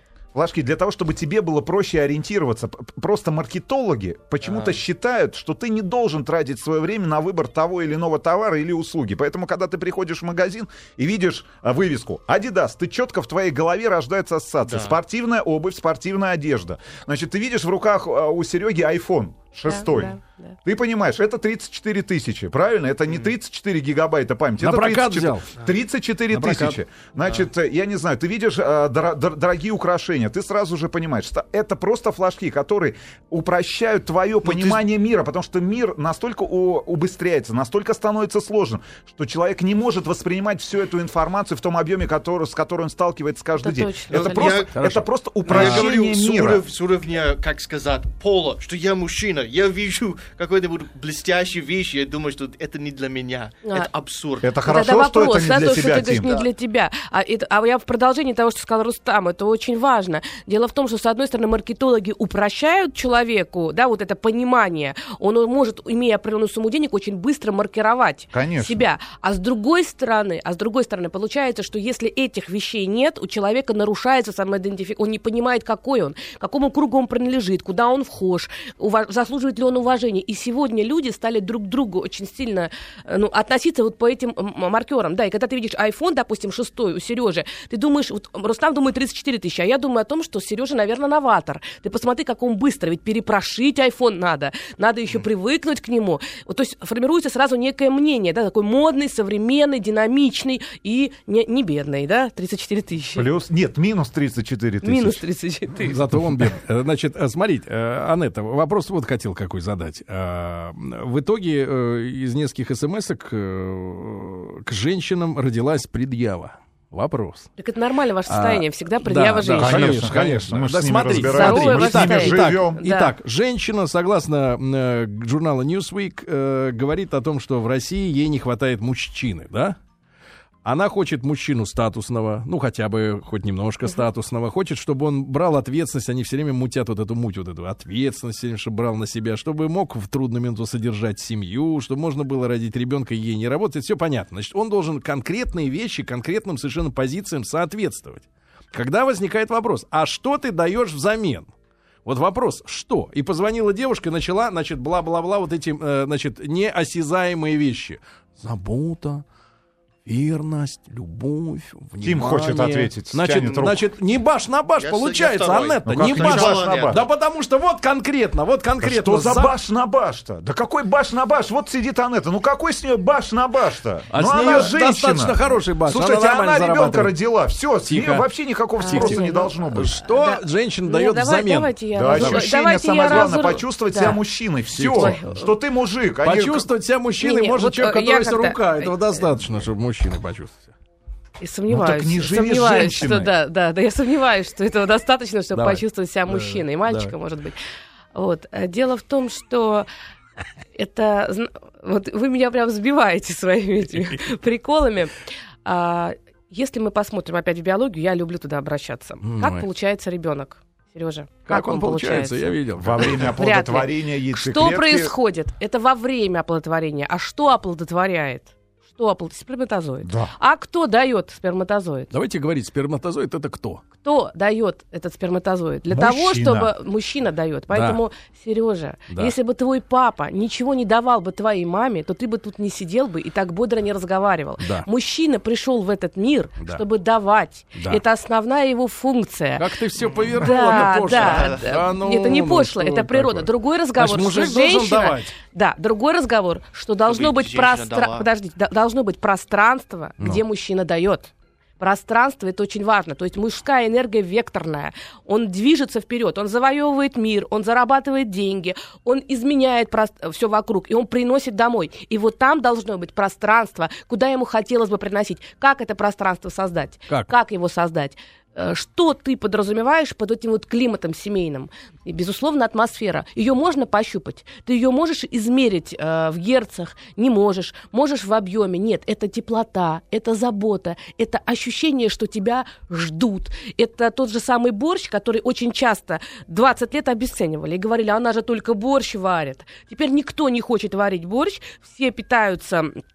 флажки для того, чтобы тебе было проще ориентироваться. Просто маркетологи почему-то считают, что ты не должен тратить свое время на выбор того или иного товара или услуги. Поэтому, когда ты приходишь в магазин и видишь а, вывеску Adidas, ты четко в твоей голове рождается ассоциация. Да. Спортивная обувь, спортивная одежда. Значит, ты видишь в руках а, у Сереги iPhone шестой. да, да. Ты понимаешь, это 34 тысячи, правильно? Это не 34 гигабайта памяти. На это прокат 34, взял. 34 На прокат. тысячи. Значит, э, я не знаю, ты видишь э, дор- дор- дорогие украшения, ты сразу же понимаешь, что это просто флажки, которые упрощают твое понимание мира, потому что мир настолько у- убыстряется, настолько становится сложным, что человек не может воспринимать всю эту информацию в том объеме, который, с которой он сталкивается каждый Это день. точно, это, просто, Я- Хорошо. это просто Я упрощение говорю с, мира. уров- с уровня, как сказать, пола, что я мужчина, я вижу какой-нибудь блестящую вещь, я думаю, что это не для меня. А. Это абсурд. Это хорошо, это что вопрос, это не да, для что тебя, ты говоришь, не для тебя. А, это- а я в продолжении того, что сказал Рустам, это очень важно. Дело в том, что, с одной стороны, маркетологи упрощают человеку, да, вот это понимание. Он может, имея определенную сумму денег, очень быстро маркировать Конечно. себя. А с другой стороны, а с другой стороны, получается, что если этих вещей нет, у человека нарушается самоидентификация. Он не понимает, какой он, к какому кругу он принадлежит, куда он вхож, ува- заслуживает ли он уважения. И сегодня люди стали друг к другу очень сильно э, ну, относиться вот по этим маркерам. Да, и когда ты видишь iPhone, допустим, шестой у Сережи, ты думаешь, вот Рустам думает 34 тысячи, а я думаю о том, что Сережа, наверное, новатор. Ты посмотри, как он быстро, ведь перепрошить iPhone надо, надо еще привыкнуть к нему. Вот, то есть формируется сразу некое мнение, да, такой модный, современный, динамичный и не, не бедный, да, 34 тысячи. Плюс, нет, минус 34 тысячи. Минус 34 тысячи. Зато он бедный. Значит, э, смотрите, э, Анетта, вопрос вот хотел какой задать. А, В итоге э, из нескольких смс к женщинам родилась предъява. Вопрос. Так это нормально ваше состояние, А, всегда предъява да, женщины. да, Конечно, конечно. Мы Да с ними смотри, Здоровое мы с ними воспитание. Итак, живем. Да. Итак, женщина, согласно э, журналу Newsweek, э, говорит о том, что в России ей не хватает мужчины, да? Она хочет мужчину статусного, ну хотя бы хоть немножко статусного, хочет, чтобы он брал ответственность, они все время мутят вот эту муть, вот эту ответственность, все время, чтобы брал на себя, чтобы мог в трудную минуту содержать семью, чтобы можно было родить ребенка и ей не работать, все понятно. Значит, он должен конкретные вещи, конкретным совершенно позициям соответствовать. Когда возникает вопрос, а что ты даешь взамен? Вот вопрос, что? И позвонила девушка, начала, значит, бла-бла-бла, вот эти, э, значит, неосязаемые вещи. Забота, Верность, любовь, внимание. Тим хочет ответить, Значит, значит, не баш на баш Я получается, я. Анетта, Ну не не баш. на баш? Да потому что вот конкретно, вот Да конкретно. что за за- баш на баш-то? Да какой баш на баш? Вот сидит Анетта. Ну какой с нее баш на баш-то? А ну с она женщина. достаточно хороший баш, она Слушайте, она, нормально ребенка родила. Все, с нее вообще никакого Тихо, спроса тихо. не должно быть. Что Да. женщина Ну, дает давай- взамен? Давайте я, Да, ощущение, давайте самое я главное, разру- почувствовать Да. себя мужчиной. Все, что ты мужик. а Почувствовать себя Не-не, может человек, э, как-то- рука. Этого достаточно, чтобы мужчина почувствовал. И сомневаюсь, Ну, так не живи с сомневаюсь, что да, да, да, я сомневаюсь, что этого достаточно, чтобы Давай. почувствовать себя Да, мужчиной, и мальчика, давай. может быть. Вот. А Дело в том, что это... Вот вы меня прям сбиваете своими этими приколами. А, Если мы посмотрим опять в биологию, я люблю туда обращаться. М, Как ой. получается ребенок? Сережа, Как он получается, я видел. Во время оплодотворения яйцеклетки... Что происходит? Это во время оплодотворения. А что оплодотворяет? Что оплодотворяет? Сперматозоид. Да. А кто дает сперматозоид? Давайте говорить, сперматозоид это кто? Кто дает этот сперматозоид? Для Мужчина. того, чтобы мужчина дает. Поэтому, Сережа, Да. если бы твой папа ничего не давал бы твоей маме, то ты бы тут не сидел бы и так бодро не разговаривал. Да. Мужчина пришел в этот мир, Да. чтобы давать. Да. Это основная его функция. Как ты все повернула Да, пошло. да, Да ну, это не ну, пошло, что это природа. такое? Другой разговор, Значит, мужик что женщина... давать. Да, другой разговор, что должно Чтобы быть пространство... Подождите, да- должно быть пространство, Ну. где мужчина дает. Пространство это очень важно. То есть мужская энергия векторная. Он движется вперед, он завоевывает мир, он зарабатывает деньги, он изменяет все вокруг, и он приносит домой. И вот там должно быть пространство, куда ему хотелось бы приносить. Как это пространство создать? Как? его создать? Э, Что ты подразумеваешь под этим вот климатом семейным? И, безусловно, атмосфера. Ее можно пощупать. Ты ее можешь измерить э, в герцах, не можешь. Можешь в объеме. Нет, это теплота, это забота, это ощущение, что тебя ждут. Это тот же самый борщ, который очень часто 20 лет обесценивали и говорили, она же только борщ варит. Теперь никто не хочет варить борщ, все питаются